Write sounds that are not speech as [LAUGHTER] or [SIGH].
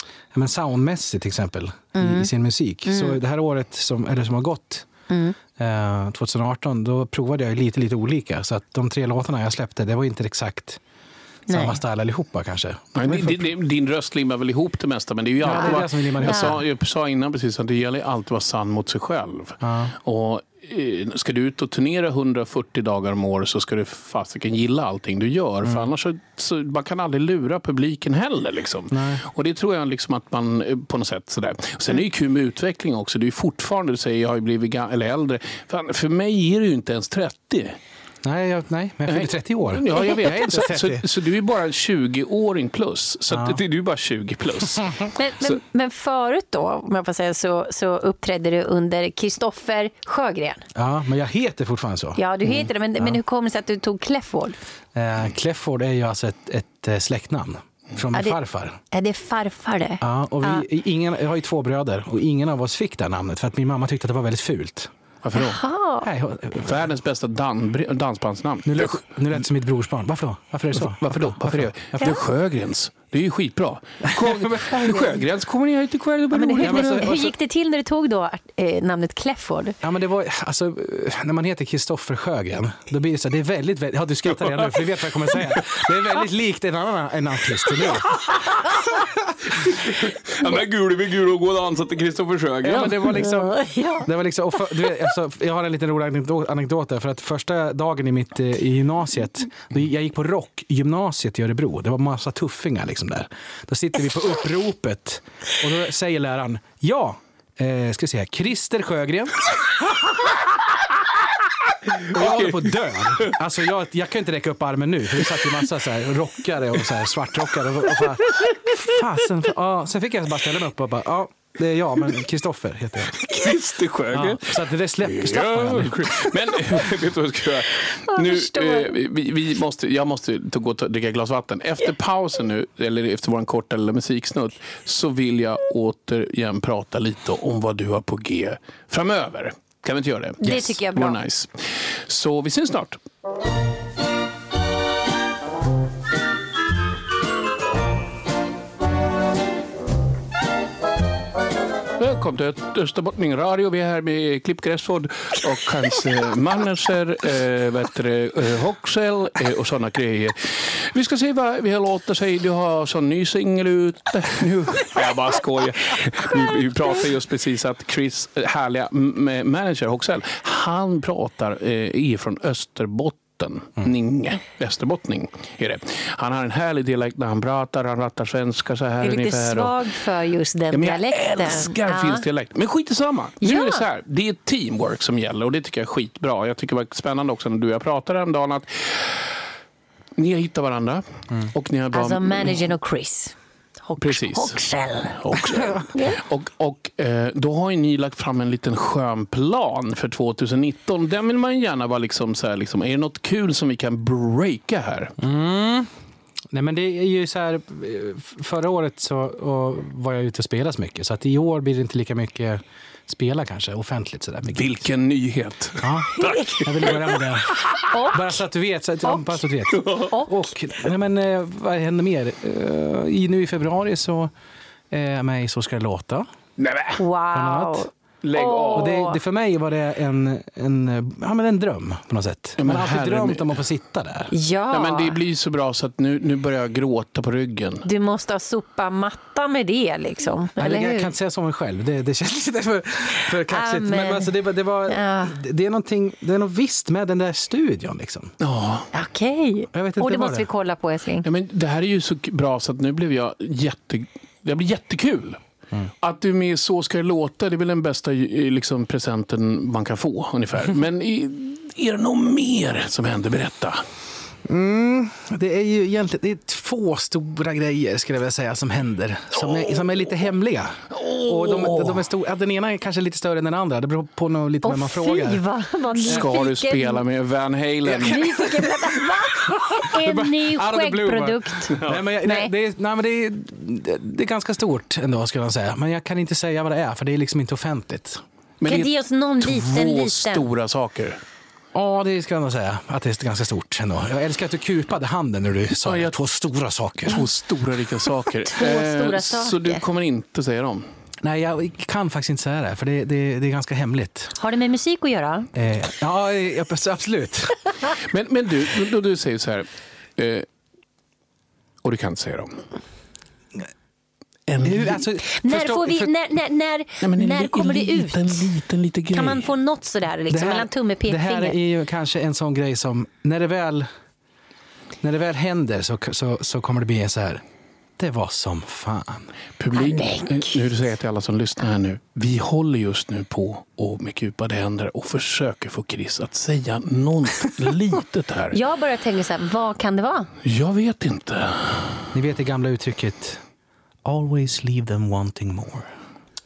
men soundmässigt till exempel i, i sin musik. Så det här året som, eller som har gått, eh, 2018, då provade jag lite, lite olika. Så att de tre låtarna jag släppte, det var inte exakt samma style allihopa kanske. Nej, din, din, din röst limmar väl ihop det mesta, men det är ju Ja, alltid det är det som limmar jag, sa, jag sa innan precis att det gäller alltid att vara sann mot sig själv. Och, eh, ska du ut och turnera 140 dagar om året så ska du fasiken gilla allting du gör. Mm. För annars så, så, man kan aldrig lura publiken heller. Liksom. Och det tror jag liksom att man eh, på något sätt sådär. Och sen är det ju kul med utveckling också. Det är fortfarande, du säger jag har blivit eller äldre. Fan, för mig är du ju inte ens 30. Nej, jag, nej men jag fyller 30 år. Ja, jag vet. Jag är inte så, 30. så, så du är bara en 20-åring plus. Så att du är bara 20 plus. [LAUGHS] Men, men, men förut då, om jag får säga så, så uppträdde du under Kristoffer Sjögren. Ja, men jag heter fortfarande så. Ja, du heter det, men, men hur kom det sig att du tog Clefford? Eh, Clefford är ju alltså ett, ett eh, släktnamn från min Ja, det- farfar. Är det farfar det? Ja, och vi, ingen, jag har ju två bröder och ingen av oss fick det här namnet för att min mamma tyckte att det var väldigt fult. Varför då? Nej, Världens bästa dan, dansbandsnamn. nu lät nu lät det som mitt brorsbarn. Varför då? Varför är det så? Varför då? Varför det? Det är Sjögrens. Det är ju skitbra. Kom, [LAUGHS] Sjögrens kommer Men hur, roligt. Ja, hur så- gick det till när du tog då eh, namnet Clefford? Ja, men det var, alltså, eh, när man heter Kristoffer Sjögren, då blir det så här, det är väldigt, väldigt, ja du skrattar redan nu för du vet vad jag kommer säga. Det är väldigt likt en annan en artist. eller hur? [LAUGHS] Ja, men gul med gul och gå och dansa till Kristoffer Sjögren. Ja, men det var liksom, [LAUGHS] det var liksom för, du vet, alltså, jag har en liten rolig anekdot, anekdot där, för att första dagen i mitt eh, i gymnasiet, då, jag gick på rockgymnasiet i Örebro, det var massa tuffingar liksom där. Då sitter vi på uppropet och då säger läraren, ja, eh, ska vi se här, Christer Sjögren. Och jag håller på att dö. Alltså jag, jag kan inte räcka upp armen nu, för det satt ju massa så här rockare och så här svartrockare. Och, och bara, fasen, ja, sen fick jag bara ställa mig upp och bara, ja, det är jag, men Kristoffer heter jag. [LAUGHS] Christer Ja, Sjögren. så att det där släpp, Ja, men [LAUGHS] vet du vad jag ska göra? Nu, eh, vi, vi måste, jag måste ta- gå och ta- dricka ett glas vatten. Efter pausen nu, eller efter vår korta lilla musiksnutt, så vill jag återigen prata lite om vad du har på G framöver. Kan vi inte göra det? Det tycker jag är bra. Nice. Så vi syns snart. Välkommen till Österbottning Radio. Vi är här med Klipp Gräsford och hans eh, manager, eh, eh Hoxell eh, och sådana grejer. Vi ska se vad vi har låtit sig. Du har sån ny singel ute nu. Jag bara skojar. Vi, vi pratade just precis att Chris härliga manager Hoxell, han pratar eh, Österbotten från Österbotten. Ninge, västerbottning är det. Han har en härlig dialekt när han pratar. Han pratar svenska så här Jag är lite ungefär. och- svag för just den Ja, men jag dialekten. älskar Ja. finsk dialekt. Men skit i samma. Nu Ja. är det så här. Det är teamwork som gäller och det tycker jag är skitbra. Jag tycker det var spännande också när du och jag pratade häromdagen att ni har hittat varandra och ni har bra... Alltså managern och Chris. Precis. Hoxell. Också. [LAUGHS] Och, och eh, då har ju ni lagt fram en liten skön plan för 2019. Den vill man ju gärna vara liksom så här, liksom, är det något kul som vi kan breaka här? Mm. Nej, men det är ju så här, eh, förra året så var jag ute och spelade så mycket. Så att i år blir det inte lika mycket spela kanske, offentligt. Så där, med gigs. Vilken nyhet! Ja, [LAUGHS] jag vill börja med det. Bara så att du vet. Så att, bara så att du vet. Och, nej, men, eh, vad händer mer? Eh, i, nu i februari så är jag med i Så ska det låta. Nej, men, Wow. Lägg av! Och det, det, för mig var det en, en, ja, men en dröm på något sätt. Ja, men Man har alltid drömt om att få sitta där. Ja, Ja, men det blir så bra så att nu, nu börjar jag gråta på ryggen. du måste ha sopa matta med det liksom. Nej, eller jag hur? kan inte säga så om mig själv. Det, det känns [LAUGHS] lite för, för kaxigt. Amen. Men alltså, det, det, var, Ja. det, det, är någonting, det är något visst med den där studion. Liksom. Ja. Okej. Inte Och det måste det vi kolla på älskling. Ja, men det här är ju så bra så att nu blev jag jätte... Det blir jättekul. Mm. Att du är med Så ska det låta, det är väl den bästa eh, liksom, presenten man kan få ungefär. [LAUGHS] Men i, är det något mer som händer? Berätta. Mm, det är ju egentligen det är två stora grejer skulle jag vilja säga som händer. Som, är, som är lite hemliga. Och de, de är stor, ja, den ena är kanske lite större än den andra. Det beror på nog lite vem man frågar. Ska du spela med Van Halen? Nyfiken. Va? [LAUGHS] En ny skäggprodukt. Nej, men jag, Nej. Det, är, nej, men det, är, det, det är ganska stort ändå skulle jag säga. Men jag kan inte säga vad det är för det är liksom inte offentligt. Men Kan det ge oss någon liten, två liten? stora saker. Ja, det ska jag nog säga. Att det är ganska stort ändå. Jag älskar att du kupade handen när du sa Ja, jag- två stora saker. Två stora riktiga saker. [LAUGHS] Eh, Två stora Så du saker. kommer inte säga dem? Nej, jag kan faktiskt inte säga det, för det, det, det är ganska hemligt. Har det med musik att göra? Eh, ja, eh, absolut. [LAUGHS] Men, men du, då du säger så här. Eh, och du kan inte säga dem. En Hur, alltså, När, förstå- får vi, för- när, när, när, Nej, en när li- kommer en det ut? liten, liten, liten grej. Kan man få något sådär liksom, mellan tumme och det här pekfinger? är ju kanske en sån grej som, när det väl, när det väl händer så, så, så kommer det bli en så här, det var som fan. Publik, nu säger jag till alla som lyssnar här nu. Vi håller just nu på och med kupade händer och försöker få Chris att säga något [LAUGHS] litet här. Jag börjar tänka så här, vad kan det vara? Jag vet inte. Ni vet det gamla uttrycket, always leave them wanting more.